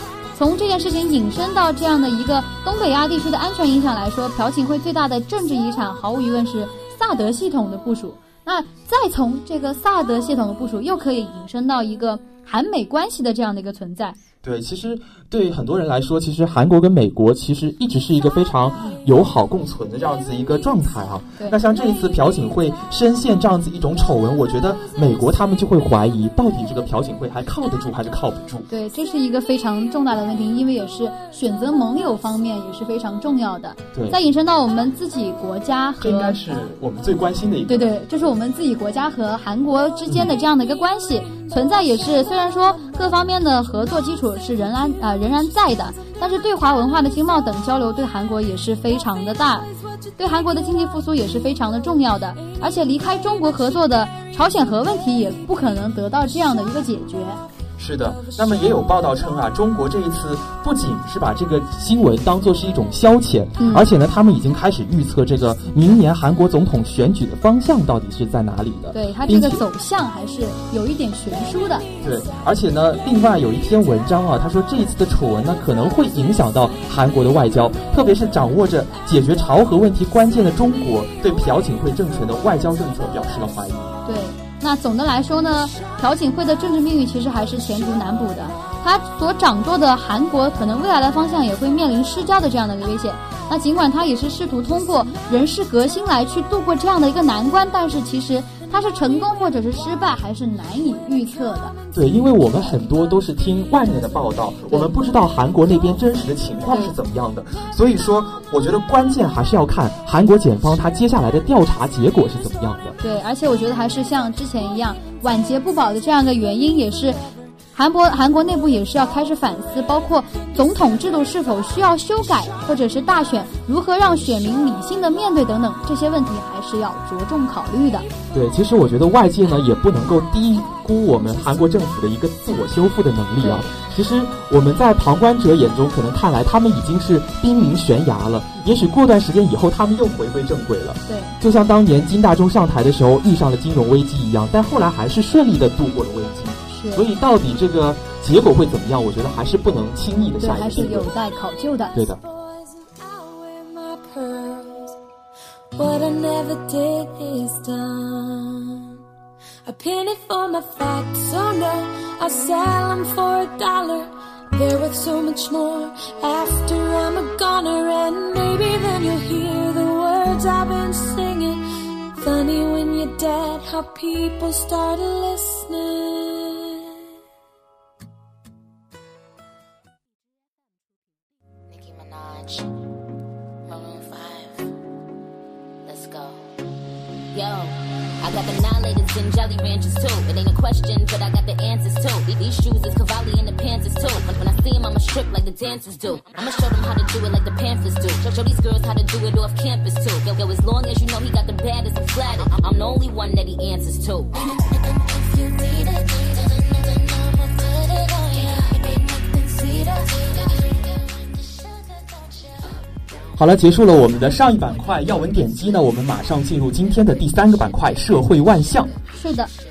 从这件事情引申到这样的一个东北亚地区的安全影响来说，朴槿惠最大的政治遗产毫无疑问是萨德系统的部署。那再从这个萨德系统的部署，又可以引申到一个韩美关系的这样的一个存在。对，其实对很多人来说，其实韩国跟美国其实一直是一个非常友好共存的这样子一个状态啊对。那像这一次朴槿惠深陷这样子一种丑闻，我觉得美国他们就会怀疑，到底这个朴槿惠还靠得住还是靠不住？对，这是一个非常重大的问题，因为也是选择盟友方面也是非常重要的。对再引申到我们自己国家和这应该是我们最关心的一个。对对，这是我们自己国家和韩国之间的这样的一个关系存在，也是虽然说各方面的合作基础是仍然啊、仍然在的，但是对华文化的经贸等交流对韩国也是非常的大，对韩国的经济复苏也是非常的重要的，而且离开中国合作的朝鲜核问题也不可能得到这样的一个解决。是的，那么也有报道称啊，中国这一次不仅是把这个新闻当做是一种消遣，嗯而且呢，他们已经开始预测这个明年韩国总统选举的方向到底是在哪里的。对它这个走向还是有一点悬殊的。对，而且呢，另外有一篇文章啊，他说这一次的丑闻呢，可能会影响到韩国的外交，特别是掌握着解决朝核问题关键的中国，对朴槿惠政权的外交政策表示了怀疑。那总的来说呢，朴槿惠的政治命运其实还是前途难卜的。她所掌舵的韩国，可能未来的方向也会面临失焦的这样的一个危险。那尽管她也是试图通过人事革新来去度过这样的一个难关，但是其实她是成功或者是失败，还是难以预测的。对，因为我们很多都是听外面的报道，我们不知道韩国那边真实的情况是怎么样的，所以说，我觉得关键还是要看韩国检方他接下来的调查结果是怎么样的。对，而且我觉得还是像之前一样，晚节不保的这样一个原因，也是韩国韩国内部也是要开始反思，包括总统制度是否需要修改，或者是大选如何让选民理性的面对等等这些问题，还是要着重考虑的。对，其实我觉得外界呢也不能够低估我们韩国政府的一个自我修复的能力啊。其实我们在旁观者眼中可能看来他们已经是濒临悬崖了，也许过段时间以后他们又回归正轨了。对，就像当年金大中上台的时候遇上了金融危机一样，但后来还是顺利的度过了危机。所以到底这个结果会怎么样，我觉得还是不能轻易的下一个还是有待考究的。对的。What I never did is done. A penny for my facts, oh no, I sell them for a dollar. They're worth so much more after I'm a goner, and maybe then you'll hear the words I've been singing. Funny when you're dead, how people started listening. inches too. It ain't a question, but I got the answers too. These shoes is Cavalli and the pants is too. When I see them, I'ma strip like the dancers do. I'ma show them how to do it like the Panthers do. Show, show these girls how to do it off campus too. Yo, yo, as long as you know he got the baddest and flattest, I'm the only one that he answers to. If you it, I'ma it 好了，结束了我们的上一板块要闻点击呢，我们马上进入今天的第三个板块社会万象。是的，